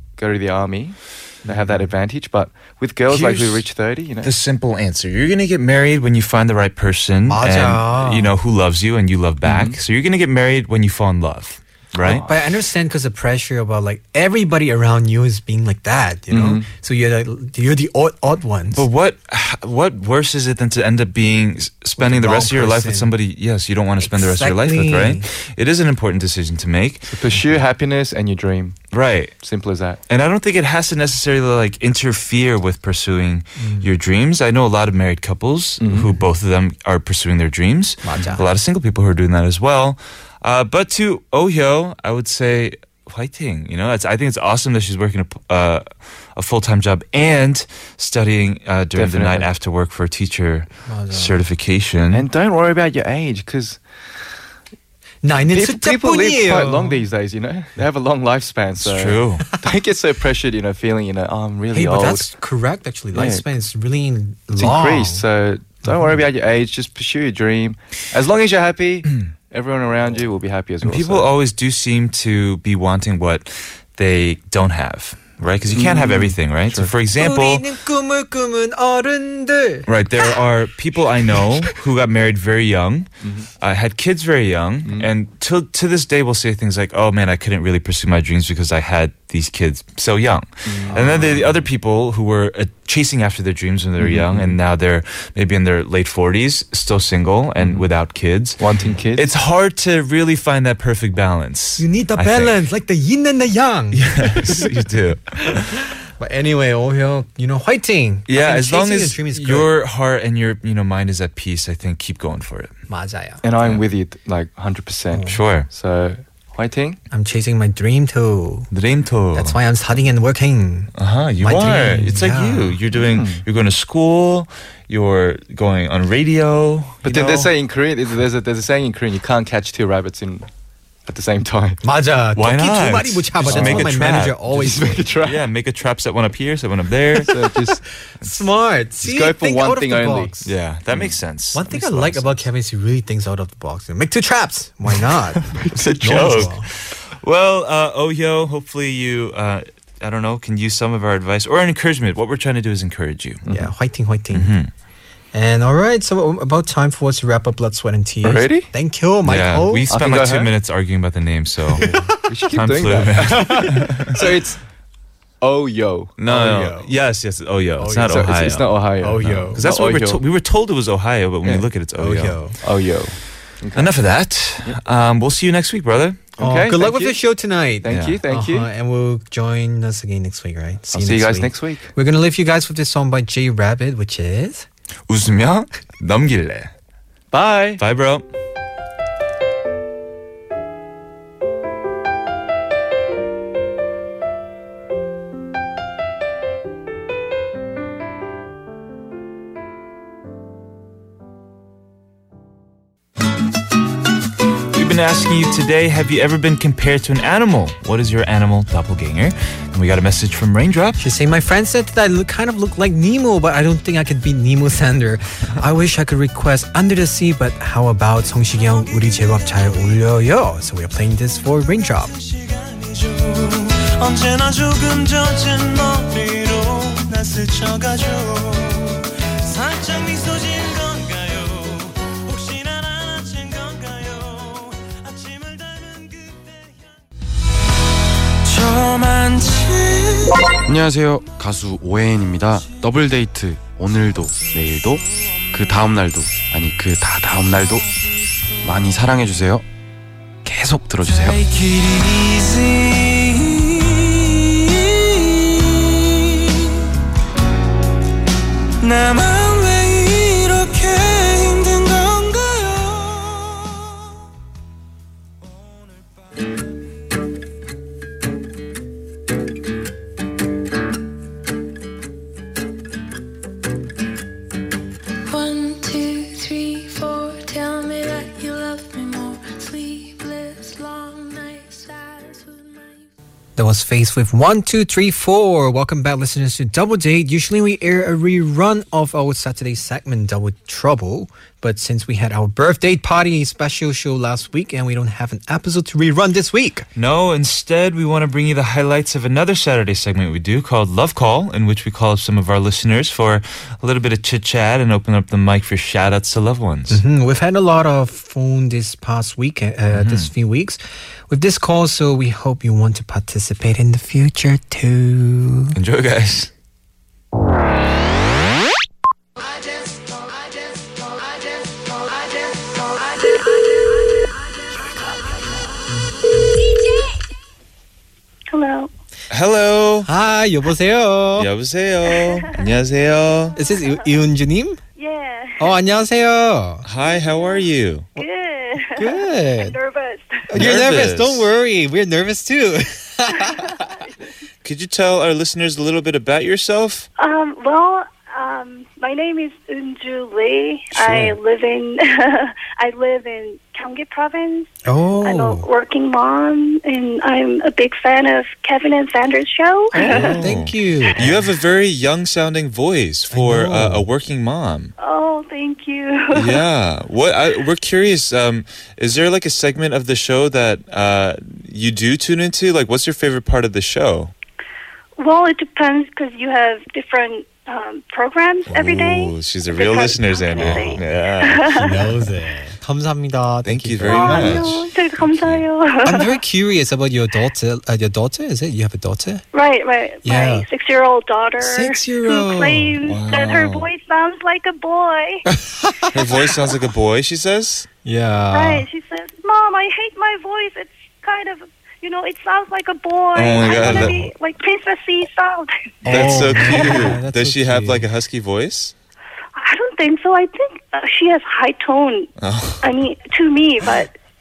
go to the army, they have that advantage. But with girls, like Here's who reach thirty, you know, The simple answer: You're gonna get married when you find the right person, 맞아. Mm-hmm. and you know who loves you and you love back. So you're gonna get married when you fall in love. right? But I understand because the pressure about like everybody around you is being like that, you know. So you're like you're the odd odd ones. Mm-hmm. But what what worse is it than to end up being s- spending the the, wrong rest of your life with person. somebody yes you don't want to spend the rest of your life with, right? It is an important decision to make. Pursue happiness and your dream. Right. Simple as that. And I don't think it has to necessarily like interfere with pursuing Mm. your dreams. I know a lot of married couples Mm-hmm. who both of them are pursuing their dreams. 맞아. A lot of single people who are doing that as well. Uh, but to Ohyo, I would say fighting. You know, it's, I think it's awesome that she's working a, p- uh, a full time job and studying uh, during the night Definitely. after work for a teacher certification. And don't worry about your age because 나이는 people, people live 숫자뿐이에요. quite long these days, you know? They have a long lifespan. So it's true. don't get so pressured, you know, feeling, you know, oh, I'm really Hey, but old. that's correct. Actually, Yeah. lifespan is really long. it's increased. So don't worry about your age. Just pursue your dream. As long as you're happy, everyone around you will be happy as well. People so. always do seem to be wanting what they don't have, right? Because you can't have Mm-hmm. everything, right? So, for example, 우리는 꿈을 꾸는 어른들. right, there are people I know who got married very young, Mm-hmm. uh, had kids very young, and to to this day will say things like, "Oh man, I couldn't really pursue my dreams because I had these kids so young," Mm-hmm. and then there are the other people who were uh, chasing after their dreams when they were Mm-hmm, young, and now they're maybe in their late forties, still single and Mm-hmm. without kids. wanting kids. It's hard to really find that perfect balance. You need the I think. balance, like the yin and the yang. Yes, you do. But anyway, Ohyo, you know, fighting. Yeah, And as long chasing your as dream is good. your heart and your you know mind is at peace, I think keep going for it. 맞아요. and I'm with you like 100%. Sure. So, fighting. I'm chasing my dream too. Dream to. That's why I'm studying and working. Uh-huh, you my are. dream, it's like yeah. you. You're doing. Hmm. You're going to school. You're going on radio. But then they say in Korean, it's- there's a, there's a saying in Korean, you can't catch two rabbits in at the same time. 맞아. Why 토끼 두 not? 마리 못 잡아. Just That's make what a my trap. manager always Just make a try. Yeah, make a trap set one up here, set one up there. So just, smart. See, go for think one out of thing the only. box. yeah, Hmm. that makes sense. One That thing makes a I lot like of about Kevin is he really thinks out of the box. Make two traps. Why not? sense. it's a No one's joke. wrong. Well, uh, Ohyo, hopefully you. Uh, I don't know. Can use some of our advice or encouragement. What we're trying to do is encourage you. Hmm. Yeah, fighting, fighting. Mm-hmm. And all right, so about time for us to wrap up Blood, Sweat, and Tears. Already? Thank you, Yeah, Michael. we can spent go like two ahead. minutes arguing about the name, so we should keep time doing flew. that. man. So it's oh yo. No, no. Ohio. Yes, yes. Oh, yeah. It's Ohio. not So it's, Ohio. it's not Ohio. Oh, yo. Because that's not what we're Ohio. told. We were told it was Ohio, but when Yeah. we look at it, it's Ohio. Ohio. Oh yo. Enough of that. Um, we'll see you next week, brother. Oh, Okay, good luck thank with you. the show tonight. Yeah. Thank you, thank you. Uh-huh, and we'll join us again next week, right? I'll see you guys next week. We're gonna leave you guys with this song by J Rabbit, which is 웃으며 넘길래. Bye. Bye, bro. We've been asking you today have you ever been compared to an animal? What is your animal doppelganger? And we got a message from Raindrop. She's saying, My friend said that I look, kind of look like Nemo, but I don't think I could beat Nemo Sander. I wish I could request Under the Sea, but how about 성시경 우리 제법 잘 어울려요? So we are playing this for Raindrop. 시간이죠 언제나 조금 젖은 머리로 나 스쳐가죠 살짝 미소 진 건가요 혹시 난 알아챈 건가요 아침을 닮은 그때 저만치 안녕하세요. 가수 오혜인입니다. 더블 데이트 오늘도 내일도 그 다음 날도 아니 그 다 다음 날도 많이 사랑해 주세요. 계속 들어 주세요. Take it easy. 나만 왜 이렇게 힘든 건가요? One, two, three, four. Tell me that you love me more. Sleepless, long nights, hours with my. That was Faced with one, two, three, four. Welcome back, listeners, to Double Date. Usually we air a rerun of our Saturday segment, Double Trouble, But since we had our birthday party special show last week and we don't have an episode to rerun this week, No, instead, we want to bring you the highlights of another Saturday segment we do called Love Call, in which we call up some of our listeners for a little bit of chit chat and open up the mic for shout outs to loved ones. Hmm, we've had a lot of phone this past week, uh, this few weeks with this call. So we hope you want to participate in the future too. Enjoy, guys. Hello. Oh. Hello. Hi, 여보세요. 여보세요. 안녕하세요. This is I- 이은주님. Yeah. Oh, 안녕하세요. Hi, how are you? Good. Good. Nervous. You're nervous. Nervous. Don't worry. We're nervous too. Could you tell our listeners a little bit about yourself? Um, well, um, my name is Eunju Lee. I Sure. live in I live in Gyeonggi Province. I'm a Oh. working mom, and I'm a big fan of Kevin and Sanders' show. Oh. Thank you. You have a very young sounding voice for know. uh, a working mom. oh, thank you. yeah. What I, we're curious um, is there like a segment of the show that uh, you do tune into? Like, what's your favorite part of the show? Well, it depends because you have different um, programs every day. Ooh, she's a real listener, Xander. Everything. Yeah. She knows it. 감사합니다. Thank you very much. Oh, 아니요. 되게 감사해요. I'm very curious about your daughter. Uh, your daughter is it? You have a daughter? Right, right. Yeah. My six year old daughter Six-year-old. who claims that her Wow. Uh-huh. voice sounds like a boy. Her voice sounds like a boy, she says. Yeah. right. She says, Mom, I hate my voice. It's kind of you know, it sounds like a boy. Oh my Oh I God, wanna that- be like Princess C sound. That's so Oh, yeah, cute. that's Does so she have cute. like a husky voice? I don't think so. I think uh, she has high tone. Oh. I mean, to me, but